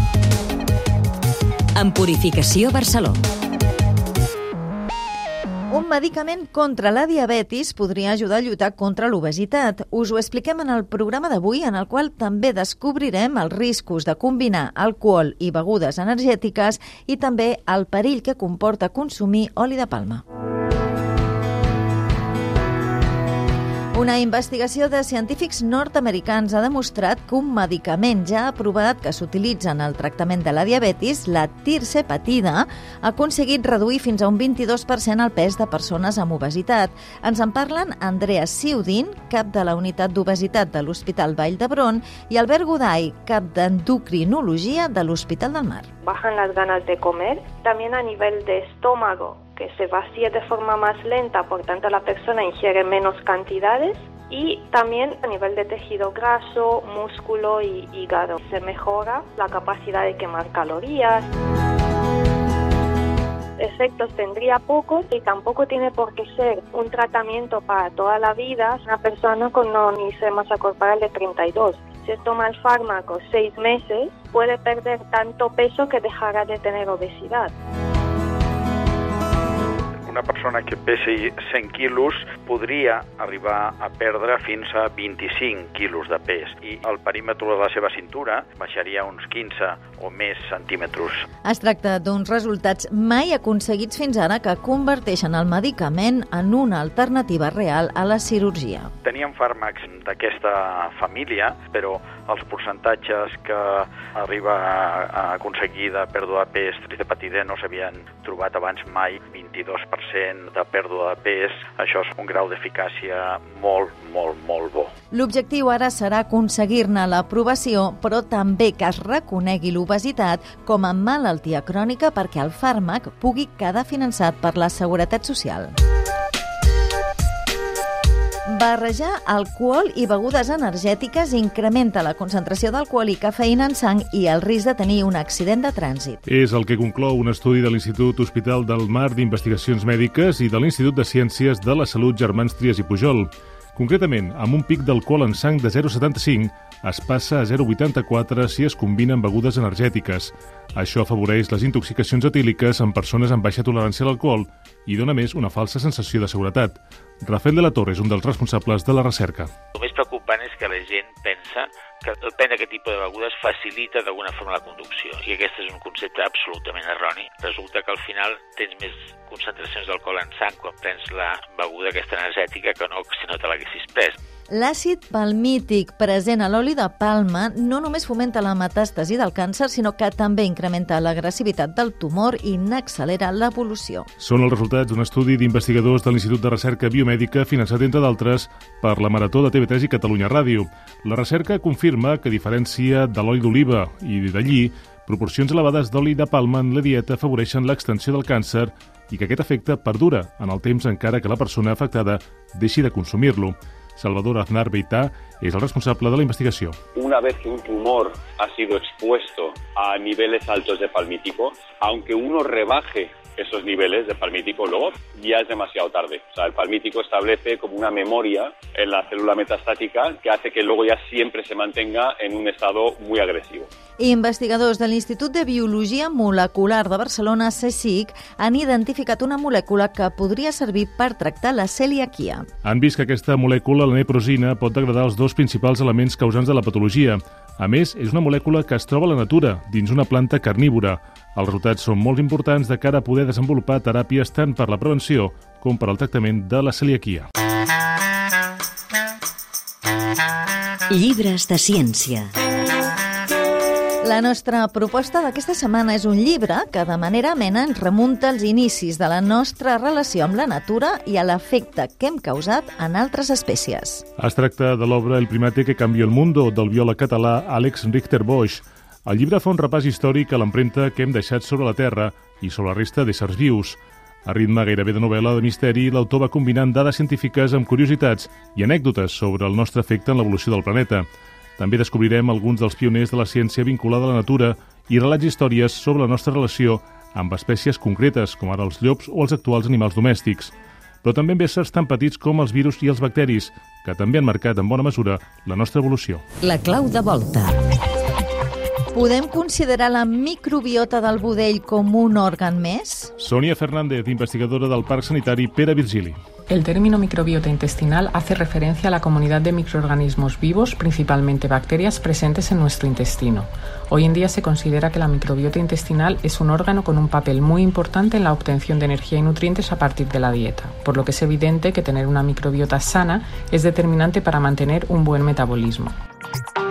En Purificació Barcelona. Un medicament contra la diabetis podria ajudar a lluitar contra l'obesitat. Us ho expliquem en el programa d'avui, en el qual també descobrirem els riscos de combinar alcohol i begudes energètiques i també el perill que comporta consumir oli de palma. Una investigació de científics nord-americans ha demostrat que un medicament ja aprovat que s'utilitza en el tractament de la diabetis, la tirsepatida, ha aconseguit reduir fins a un 22% el pes de persones amb obesitat. Ens en parlen Andrea Siudin, cap de la unitat d'obesitat de l'Hospital Vall d'Hebron, i Albert Godai, cap d'endocrinologia de l'Hospital del Mar. Bajan las ganas de comer, también a nivel de estómago que se vacía de forma más lenta, por tanto la persona ingiere menos cantidades y también a nivel de tejido graso, músculo y hígado. Se mejora la capacidad de quemar calorías. Efectos tendría pocos y tampoco tiene por qué ser un tratamiento para toda la vida. Una persona con índice masa corporal de 32 si toma el fármaco seis meses, puede perder tanto peso que dejará de tener obesidad. Una persona que pesi 100 quilos podria arribar a perdre fins a 25 quilos de pes i el perímetre de la seva cintura baixaria uns 15 o més centímetres. Es tracta d'uns resultats mai aconseguits fins ara que converteixen el medicament en una alternativa real a la cirurgia. Teníem fàrmacs d'aquesta família, però els percentatges que arriba a aconseguir de pèrdua de pes trisepatide no s'havien trobat abans mai 22% 10% de pèrdua de pes, això és un grau d'eficàcia molt, molt, molt bo. L'objectiu ara serà aconseguir-ne l'aprovació, però també que es reconegui l'obesitat com a malaltia crònica perquè el fàrmac pugui quedar finançat per la Seguretat Social. Barrejar alcohol i begudes energètiques incrementa la concentració d'alcohol i cafeïna en sang i el risc de tenir un accident de trànsit. És el que conclou un estudi de l'Institut Hospital del Mar d'Investigacions Mèdiques i de l'Institut de Ciències de la Salut Germans Trias i Pujol. Concretament, amb un pic d'alcohol en sang de 0,75 es passa a 0,84 si es combinen begudes energètiques. Això afavoreix les intoxicacions etíliques en persones amb baixa tolerància a l'alcohol i dona més una falsa sensació de seguretat. Rafael de la Torre és un dels responsables de la recerca. El més preocupant és que la gent pensa que el prendre aquest tipus de begudes facilita d'alguna forma la conducció i aquest és un concepte absolutament erroni. Resulta que al final tens més concentracions d'alcohol en sang quan prens la beguda aquesta energètica que no si no te l'haguessis pres. L'àcid palmític present a l'oli de palma no només fomenta la metàstasi del càncer, sinó que també incrementa l'agressivitat del tumor i n'accelera l'evolució. Són els resultats d'un estudi d'investigadors de l'Institut de Recerca Biomèdica finançat, entre d'altres, per la Marató de TV3 i Catalunya Ràdio. La recerca confirma que, diferència de l'oli d'oliva i d'allí, proporcions elevades d'oli de palma en la dieta afavoreixen l'extensió del càncer i que aquest efecte perdura en el temps encara que la persona afectada deixi de consumir-lo. Salvador Aznar Beitá es el responsable de la investigación. Una vez que un tumor ha sido expuesto a niveles altos de palmítico, aunque uno rebaje esos niveles de palmítico, luego ya es demasiado tarde. O sea, el palmítico establece como una memoria en la célula metastática que hace que luego ya siempre se mantenga en un estado muy agresivo. Investigadors de l'Institut de Biologia Molecular de Barcelona, CSIC, han identificat una molècula que podria servir per tractar la celiaquia. Han vist que aquesta molècula, la neprosina, pot degradar els dos principals elements causants de la patologia. A més, és una molècula que es troba a la natura, dins una planta carnívora. Els resultats són molt importants de cara a poder desenvolupar teràpies tant per la prevenció com per al tractament de la celiaquia. Llibres de ciència. La nostra proposta d'aquesta setmana és un llibre que de manera amena ens remunta als inicis de la nostra relació amb la natura i a l'efecte que hem causat en altres espècies. Es tracta de l'obra El primate que canvió el mundo del biòleg català Àlex Richter Bosch. El llibre fa un repàs històric a l'empremta que hem deixat sobre la Terra i sobre la resta d'éssers vius. A ritme gairebé de novel·la de misteri, l'autor va combinant dades científiques amb curiositats i anècdotes sobre el nostre efecte en l'evolució del planeta. També descobrirem alguns dels pioners de la ciència vinculada a la natura i relats històries sobre la nostra relació amb espècies concretes, com ara els llops o els actuals animals domèstics. però també amb éssers tan petits com els virus i els bacteris, que també han marcat en bona mesura la nostra evolució. La clau de volta. Podem considerar la microbiota del budell com un òrgan més? Sònia Fernández, investigadora del Parc Sanitari Pere Virgili. El término microbiota intestinal hace referencia a la comunidad de microorganismos vivos, principalmente bacterias, presentes en nuestro intestino. Hoy en día se considera que la microbiota intestinal es un órgano con un papel muy importante en la obtención de energía y nutrientes a partir de la dieta, por lo que es evidente que tener una microbiota sana es determinante para mantener un buen metabolismo.